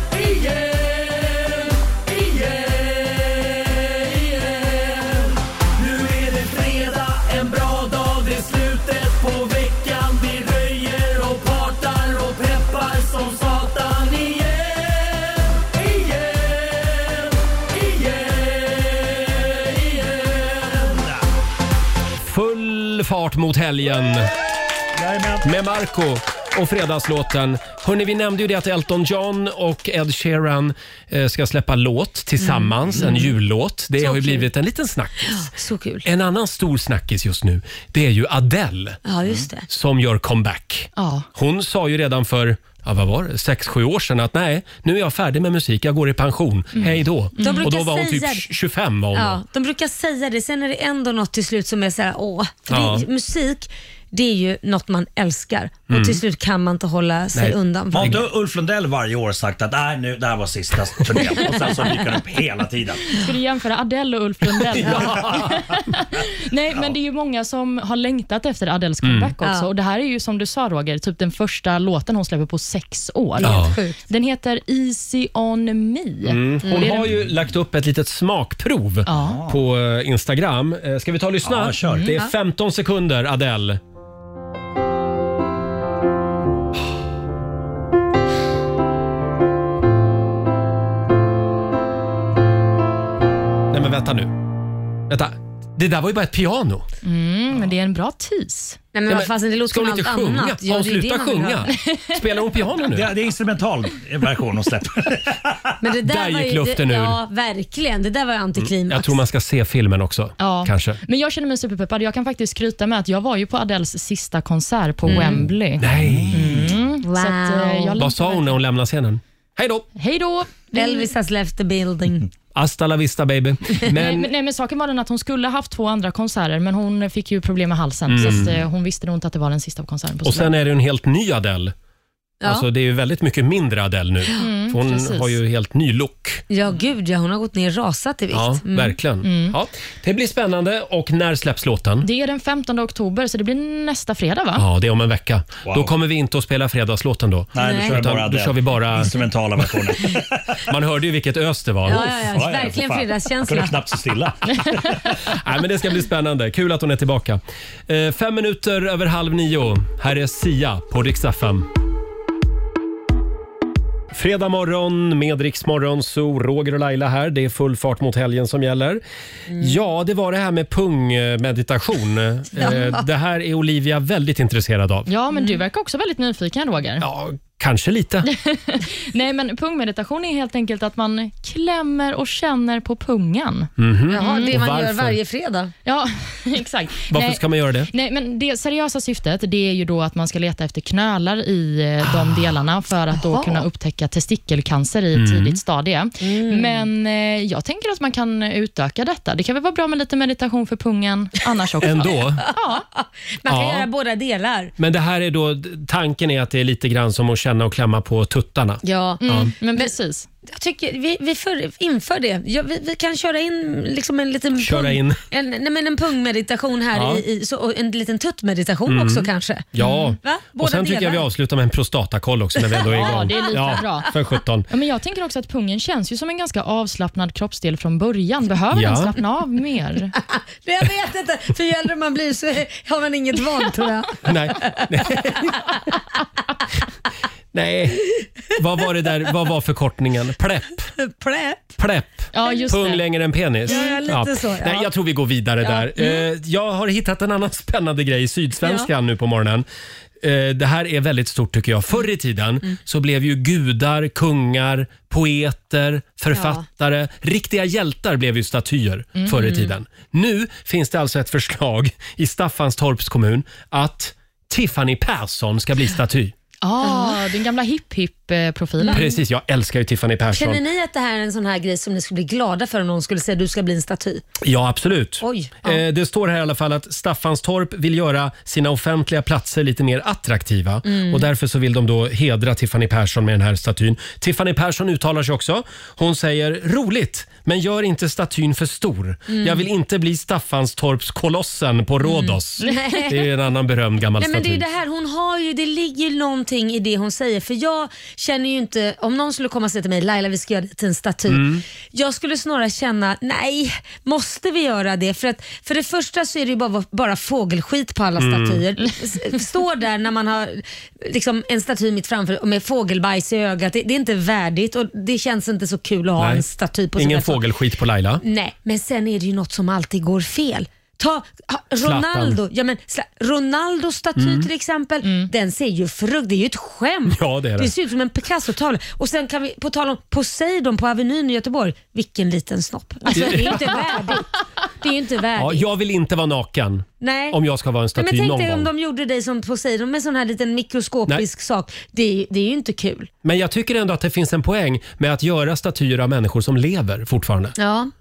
Igen, igen, igen Nu är det fredag, en bra dag, det är slutet på veckan Vi röjer och partar och peppar som satan igen Igen, igen, igen Full fart mot helgen. Med Marco och fredagslåten. Hörni, vi nämnde ju det att Elton John och Ed Sheeran eh, ska släppa låt tillsammans, Mm. en Mm. jullåt. Det Så har ju kul. blivit en liten snackis. Så kul. En annan stor snackis just nu, det är ju Adele Ja, just det. som gör comeback. Ja. Hon sa ju redan för, ja, vad var det, 6-7 år sedan att nej, nu är jag färdig med musik, jag går i pension, hej då. Mm. De brukar Och då var hon säga- typ 25 var hon då. Ja, de brukar säga det, sen är det ändå något till slut som är såhär, åh. För Ja. det, musik, det är ju något man älskar och Mm. till slut kan man inte hålla sig undan. Har från inte det. Ulf Lundell varje år sagt att nej, nu, det här var sista turnén och sen så dyker han upp hela tiden? Ska du jämföra Adele och Ulf Lundell? Nej, men det är ju många som har längtat efter Adeles comeback Mm. också. Ja. Och Det här är ju som du sa Roger, typ den första låten hon släpper på sex år. Det är helt Ja. Den heter Easy on me. Mm. Hon Och det är har den- ju lagt upp ett litet smakprov på eh, Instagram. Eh, Ska vi ta och lyssna? Ja, kör. Det är Mm. 15 sekunder, Adele. Nej men vänta nu. Vänta. Det där var ju bara ett piano. Mm, men det är en bra tease. Nej, men vad fasen, det låter Ska hon som inte allt sjunga? annat. Ja, Ja, hon det är det slutar man vill sjunga. Spelar hon piano nu? Det, det är instrumental version hon släpper. Men det där, Där var gick ju, luften det, ur. Mm. Ja, verkligen. Det där var ju antiklimax. Jag tror man ska se filmen också. Ja. Kanske. Men jag känner mig superpeppad. Jag kan faktiskt skryta med att jag var ju på Adeles sista konsert på Wembley. Nej. Mm. Så att, eh, jag längtar Vad sa hon när hon lämnade scenen? Hej då! Hej då! Elvis has left the Mm. building. Hasta la vista baby. Nej, Men men, nej, men saken var den att hon skulle haft två andra konserter, men hon fick ju problem med halsen. Mm. Så att, eh, hon visste nog inte att det var den sista konserten. På Och sen Solveig. är det en helt ny Adele. Ja. Alltså det är ju väldigt mycket mindre Adele nu. Mm, För hon precis. har ju helt ny look. Ja, gud ja. Hon har gått ner rasat i vikt. Ja, Mm. verkligen. Mm. Ja, det blir spännande. Och när släpps låten? Det är den 15 oktober, så det blir nästa fredag, va? Ja, det är om en vecka. Då kommer vi inte att spela fredagslåten då. Nej, då kör vi Utan bara då Adele. kör vi bara... Instrumentala versioner. Man hörde ju vilket ös det var. Ja, ja, ja. Ja, ja, Verkligen för fan. fredagskänsla. Jag kunde knappt stå stilla. Nej, men det ska bli spännande. Kul att hon är tillbaka. Eh, fem minuter över halv nio. Här är Sia på Rix FM. Fredag morgon med Rix Morgon, så Roger och Laila här. Det är full fart mot helgen som gäller. Ja, det var det här med pungmeditation. Eh, Det här är Olivia väldigt intresserad av. Ja, men du verkar också väldigt nyfiken, Roger. Ja. Kanske lite. Nej, men pungmeditation är helt enkelt att man klämmer och känner på pungan. Mhm. Jaha, det Och man gör varför? varje fredag. Ja, exakt. Varför Nej. ska man göra det? Nej, men det seriösa syftet det är ju då att man ska leta efter knölar i eh, de delarna för att då Jaha. kunna upptäcka testikelcancer i ett Mm. tidigt stadie. Men eh, jag tänker att man kan utöka detta. Det kan väl vara bra med lite meditation för pungen annars också. Ändå? Ja. Man kan Ja. göra båda delar. Men det här är då, tanken är att det är lite grann som att känna och klämma på tuttarna. Ja, Ja. men precis. Mm. Jag tycker vi, vi för, inför det. Ja, vi, vi kan köra in liksom en liten Köra in. En, nej, men en pungmeditation här Ja. i, i så, och en liten tuttmeditation Mm. också kanske. Ja, Va? Båda och sen tycker jag delar. vi avslutar med en prostatakoll också när vi ändå är igång. Ja, det är lika bra. För 17. Ja, men jag tänker också att pungen känns ju som en ganska avslappnad kroppsdel från början. Behöver Ja. den slappna av mer? Men jag vet inte, för ju äldre man blir så har man inget val tror jag. Nej. Nej, vad var det där, vad var förkortningen? Plepp, Pläpp. plepp. Ja, just Pung det. längre än penis. Ja, ja, lite så, ja. Nej, jag tror vi går vidare Ja. där. Mm. Eh, Jag har hittat en annan spännande grej i Sydsvenskan Ja. nu på morgonen. Eh, Det här är väldigt stort tycker jag. Mm. Förr i tiden så blev ju gudar, kungar, poeter, författare, riktiga hjältar blev ju statyer Mm. förr i tiden. Nu finns det alltså ett förslag i Staffanstorps kommun att Tiffany Persson ska bli staty. Mm. Ah, den gamla hipp-hipp-profilen. Precis, jag älskar ju Tiffany Persson. Känner ni att det här är en sån här grej som ni skulle bli glada för om någon skulle säga att du ska bli en staty? Ja, absolut. Oj. Eh, Det står här i alla fall att Staffanstorp vill göra sina offentliga platser lite mer attraktiva Mm. och därför så vill de då hedra Tiffany Persson med den här statyn. Tiffany Persson uttalar sig också. Hon säger “Roligt, men gör inte statyn för stor. Mm. Jag vill inte bli Staffanstorpskolossen på Rhodos.” Nej. Det är en annan berömd gammal Nej, men det är staty. ju det här, hon har ju, det ligger ju någonting i det hon säger. För jag känner ju inte, om någon skulle komma och säga till mig, Laila vi ska göra det till en staty. Mm. Jag skulle snarare känna, nej, måste vi göra det? För, att, för det första så är det ju bara, bara fågelskit på alla Mm. statyer. S- Står där när man har liksom, en staty mitt framför och med fågelbajs i ögat, det, det är inte värdigt och det känns inte så kul att ha Nej. en staty på Ingen sin plats. fågelskit på Laila. Nej, men sen är det ju något som alltid går fel. Ta ha, Zlatan. Ronaldo, ja, men, Zla- Ronaldos staty Mm. till exempel. Den ser ju frukt, det är ju ett skämt. Ja, det är det. ser ut som en Picasso-tavla. Och sen kan vi, på tal om Poseidon på Avenyn i Göteborg, vilken liten snopp. Alltså, det är ju inte värdigt. Det är ju inte Ja, värdigt. jag vill inte vara naken Nej. om jag ska vara en Nej, staty men någon tänk dig gång. om de gjorde dig som Poseidon med sån här liten mikroskopisk sak. Det är, ju- det är ju inte kul. Men jag tycker ändå att det finns en poäng med att göra statyer av människor som lever fortfarande. Ja.